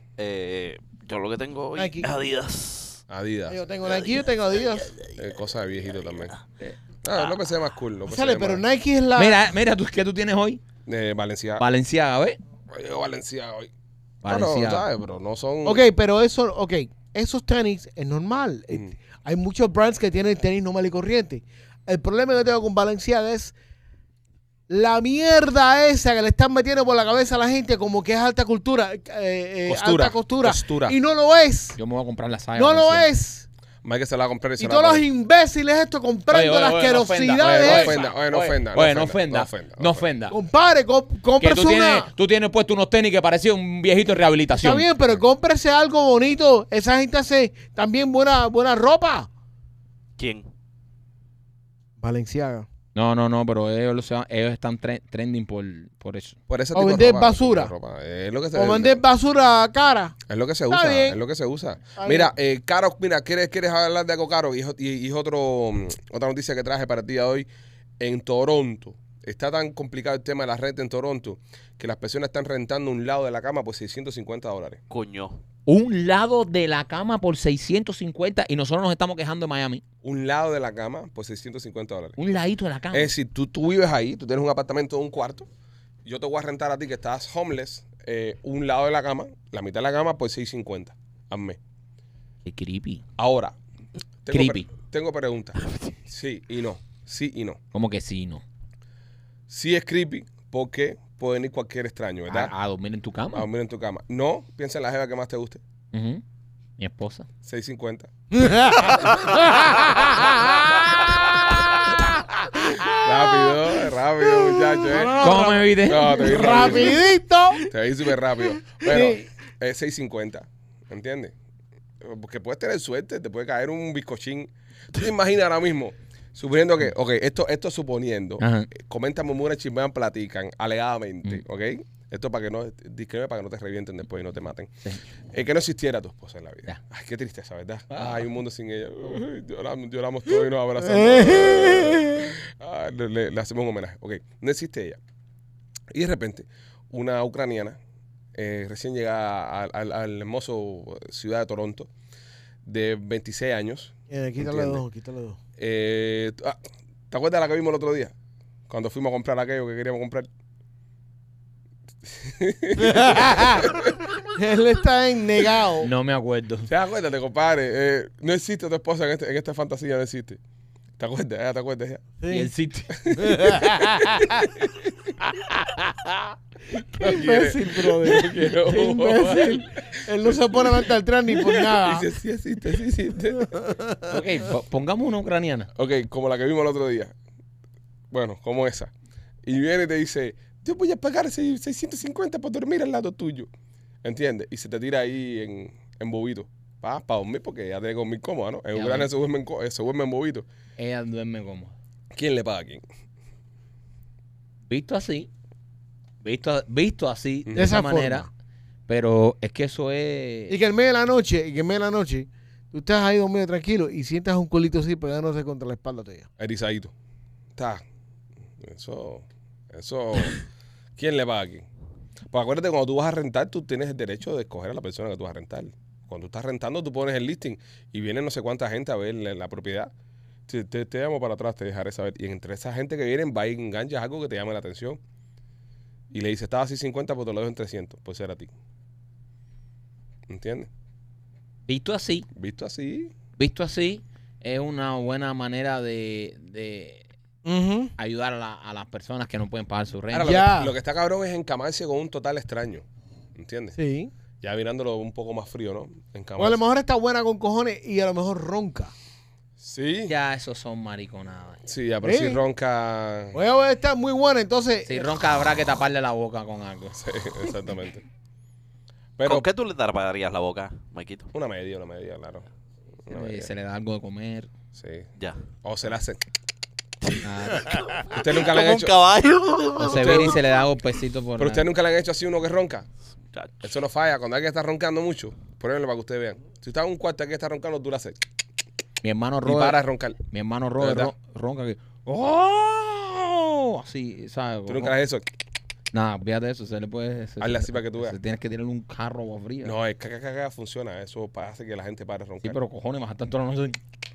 Eh, yo lo que tengo hoy Nike. es Adidas. Adidas. Yo tengo Nike, yo tengo Adidas. Eh, cosa de viejito también. Ah, López se ve más cool. López se Sale, ve pero más- Nike es la. Mira, eh, mira, ¿tú, ¿qué tú tienes hoy? Eh, Valencia. Valenciaga, ¿ves? Yo Valencia hoy. Bueno, Valenciaga. ¿sabes? Pero Ah, no son... Ok, eh, pero eso, ok. Esos tenis es normal. Eh, Mm. Hay muchos brands que tienen tenis normal y corriente. El problema que tengo con Balenciaga es la mierda esa que le están metiendo por la cabeza a la gente como que es alta cultura, eh, eh, Costura, alta costura, costura. y no lo es, Yo me voy a comprar la saga. no lo eh, Valenciaga. es. Michael se la va a comprar y se Y la va a todos los poner. imbéciles esto comprando Oye, oye, las oye, no ofenda, asquerosidades. eh. Oye, no esas. ofenda, oye, no ofenda, no Oye, no ofenda, ofenda. no ofenda, no No ofenda. ofenda. Compadre, comp- Que cómprese tú tienes, una. tú tienes puesto unos tenis que parecía un viejito en Está rehabilitación. bien, pero cómprese algo bonito. Esa gente hace también buena, buena ropa. ¿Quién? Valenciaga. No, no, no, pero ellos, lo se van- ellos están tre- trending por, por eso. Por ese O tipo de vender ropa, ese tipo de basura. ropa. Es lo que se O vender basura cara. Es lo que se Está usa, bien. es lo que se usa. Está mira, eh, Caro, mira, ¿quieres, ¿quieres hablar de algo caro? Y, es- y- y es otro, mm, otra noticia que traje para ti hoy. En Toronto, está tan complicado el tema de la renta en Toronto que las personas están rentando un lado de la cama por 650 dólares. Coño. Un lado de la cama por 650 y nosotros nos estamos quejando de Miami. Un lado de la cama por 650 dólares. Un ladito de la Ah. cama. Es decir, tú, tú vives ahí, tú tienes un apartamento de un cuarto, yo te voy a rentar a ti que estás homeless, eh, un lado de la cama, la mitad de la cama por 650 al mes. Qué creepy. Ahora, tengo, Creepy. pre- tengo preguntas. Sí y no. Sí y no. Como que sí, no. Sí es creepy porque puede venir cualquier extraño, ¿verdad? Ah, A, a dormir en tu A cama. dormir en tu cama. No, piensa en la jeva que más te guste. Ujú. Mi esposa. 650. Rápido, rápido, muchacho. ¿eh? ¿Cómo me viste? No, te vi rápido. Rapidito. Te vi súper rápido. Pero es 650. ¿Entiendes? Porque puedes tener suerte, te puede caer un bizcochín. Tú te imaginas ahora mismo, suponiendo que, ok, esto, esto suponiendo, Ajá. comentan, murmuran, chismean, platican, alegadamente, Mm. ¿ok? Esto para que no, discreme para que no te revienten después y no te maten. Sí. Es que no existiera tu esposa en la vida. Ya. Ay, qué tristeza, ¿verdad? Ah. Ay, un mundo sin ella. Ay, Lloramos, lloramos todos y nos abrazamos. Ah, le, le- le hacemos un homenaje. Ok, no existe ella. Y de repente, una ucraniana eh, recién llegada al, al- al hermoso ciudad de Toronto, de 26 años. Eh, quítale Entiende. dos, quítale dos. Eh, t- ah, ¿Te acuerdas de la que vimos el otro día? Cuando fuimos a comprar aquello que queríamos comprar. Él está en Oh. negado. No me acuerdo. ¿Te das cuenta, compadre? Eh, no existe tu esposa en, este- en esta fantasía, no existe. ¿Te acuerdas? Ah, ¿Te acuerdas? ya? Y el sitio. No quiere- brother. no quiere Qué imbécil. jugar. Él no se pone delante del tren ni por nada. Dice, sí existe, sí existe. Ok, po- pongamos una ucraniana. Ok, como la que vimos el otro día. Bueno, como esa. Y viene y te dice, yo voy a pagar seis- 650 por dormir al lado tuyo. ¿Entiendes? Y se te tira ahí en, en bobito. Para dormir porque ya tiene que dormir cómoda, ¿no? En Ya, Ucrania bueno. se duermen, co- eh, se duermen en bobito. Ella duerme como. ¿Quién le paga a quién? Visto así. Visto, visto así, de, De esa, esa manera. forma. Pero es que eso Y es. que en medio de la noche, y que en medio de la noche, tú estás ahí dormido tranquilo y sientas un culito así pegándose contra la espalda tuya. Erizadito. Está. Eso. Eso. ¿Quién le paga a quién? Pues acuérdate, cuando tú vas a rentar, tú tienes el derecho de escoger a la persona que tú vas a rentar. Cuando tú estás rentando, tú pones el listing y viene no sé cuánta gente a ver la, la propiedad. Te, te, te llamo para atrás, te dejaré saber. Y entre esa gente que vienen, va y enganchas algo que te llame la atención. Y le dices, estaba así 50, pues te lo dejo en 300. Pues será a ti. ¿Entiendes? Visto así. Visto así, Visto así, es una buena manera de, de ayudar a, la- a las personas que no pueden pagar su Ahora, renta. lo, Ya. que, lo que está cabrón es encamarse con un total extraño. ¿Entiendes? Sí. Ya mirándolo un poco más frío, ¿no? O a Encamarse. lo mejor está buena con cojones y a lo mejor ronca. Sí. Ya, esos son mariconadas. Sí, ya, pero Sí. si ronca. Oye, oye, Pues, está muy buena, entonces. Si ronca, habrá que taparle la boca con algo. Sí, exactamente. ¿Con Pero qué tú le taparías la boca, Maquito? una media, una media, claro. Una Eh, media. se le da algo de comer. Sí. Ya. O se la hace. Ah, Usted nunca le Como han un hecho. caballo. o se viene y se le da golpecito por Pero usted la- nunca le han hecho así uno que ronca. Chacho. Eso no falla. Cuando alguien está roncando mucho, pruébenlo para que ustedes vean. Si está en un cuarto aquí está roncando, tú la haces. Mi hermano Y para de Robert. roncar. Mi hermano Robert verdad. ro- ronca que. ¡Oh! Así, ¿sabes? Tú nunca le has hecho. Nada, fíjate eso, se le puede. se- Hazle se- así para que tú se- veas. Tienes que tirarle un carro agua fría. No, es caca, caca, funciona. Eso pa- hace que la gente pare de Sí, roncar. pero cojones, más tanto no sé.